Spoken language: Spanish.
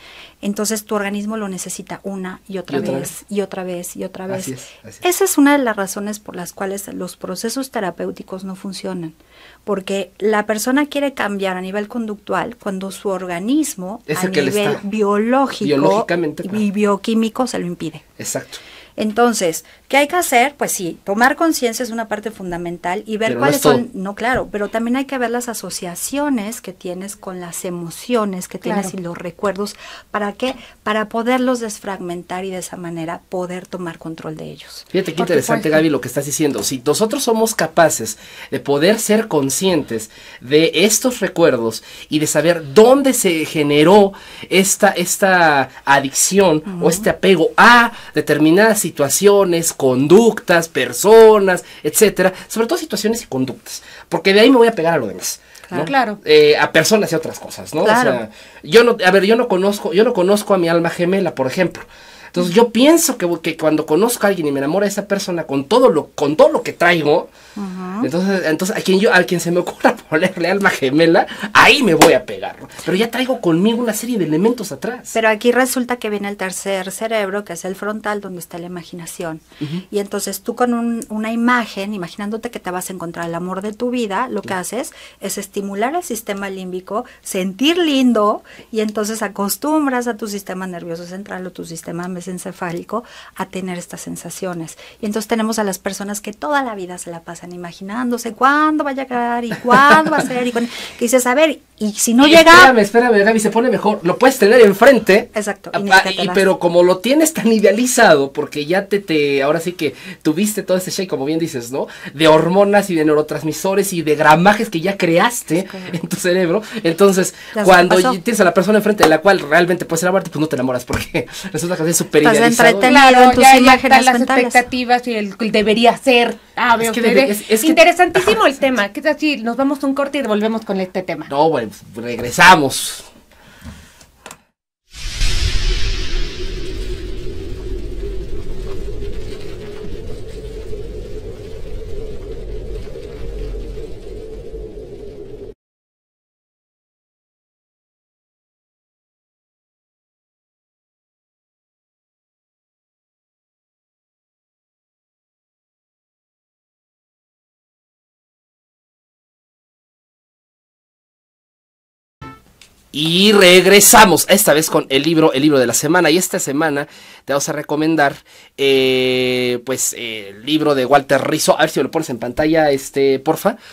Entonces tu organismo lo necesita una y otra, Y otra vez, vez. y otra vez y otra vez. Así es, así es. Esa es una de las razones por las cuales los procesos terapéuticos no funcionan. Porque la persona quiere cambiar a nivel conductual cuando su organismo Es a nivel biológico y bioquímico se lo impide. Exacto. Entonces, ¿qué hay que hacer? Pues sí, tomar conciencia es una parte fundamental y ver Pero cuáles son, no claro, pero también hay que ver las asociaciones que tienes con las emociones que tienes Claro. y los recuerdos, ¿para qué? Para poderlos desfragmentar y de esa manera poder tomar control de ellos. Fíjate qué interesante. Gaby, lo que estás diciendo. Si nosotros somos capaces de poder ser conscientes de estos recuerdos y de saber dónde se generó esta, esta adicción o este apego a determinadas situaciones, conductas, personas, etcétera, sobre todo situaciones y conductas, porque de ahí me voy a pegar a lo demás. ¿no? Claro. Eh, a personas y otras cosas, ¿no? Claro. O sea, yo no, a ver, yo no conozco, yo no conozco a mi alma gemela, por ejemplo. Entonces yo pienso que, que cuando conozco a alguien y me enamoro de esa persona con todo lo, con todo lo que traigo, entonces, entonces a quien yo, a quien se me ocurra ponerle alma gemela, ahí me voy a pegar. ¿no? Pero ya traigo conmigo una serie de elementos atrás. Pero aquí resulta que viene el tercer cerebro, que es el frontal, donde está la imaginación. Y entonces tú con un- una imagen, imaginándote que te vas a encontrar el amor de tu vida, lo que haces es estimular el sistema límbico, sentir lindo, y entonces acostumbras a tu sistema nervioso central o tu sistema mesencefálico a tener estas sensaciones. Y entonces tenemos a las personas que toda la vida se la pasan imaginándose cuándo va a llegar y cuándo va a ser, y cuándo- que dices, a ver, y si no llega. Espérame, espérame, Gaby, se pone mejor. Lo puedes tener enfrente. Exacto. Y pero como lo tienes tan idealizado, porque ya te, te. Ahora sí que tuviste todo ese shake, como bien dices, ¿no? De hormonas y de neurotransmisores y de gramajes que ya creaste en tu cerebro. Entonces, cuando tienes a la persona enfrente de la cual realmente puedes enamorarte, pues no te enamoras porque resulta que es súper idealizado. Claro, en tus ya, imágenes las expectativas y el, debería ser. Ah, es, que es, interesantísimo el tema. ¿Qué tal si nos vamos a un corte y volvemos con este tema? No, bueno regresamos. Y regresamos, esta vez con el libro, el libro de la semana. Y esta semana te vamos a recomendar, eh, pues, el libro de Walter Rizzo. A ver si lo pones en pantalla, este, porfa.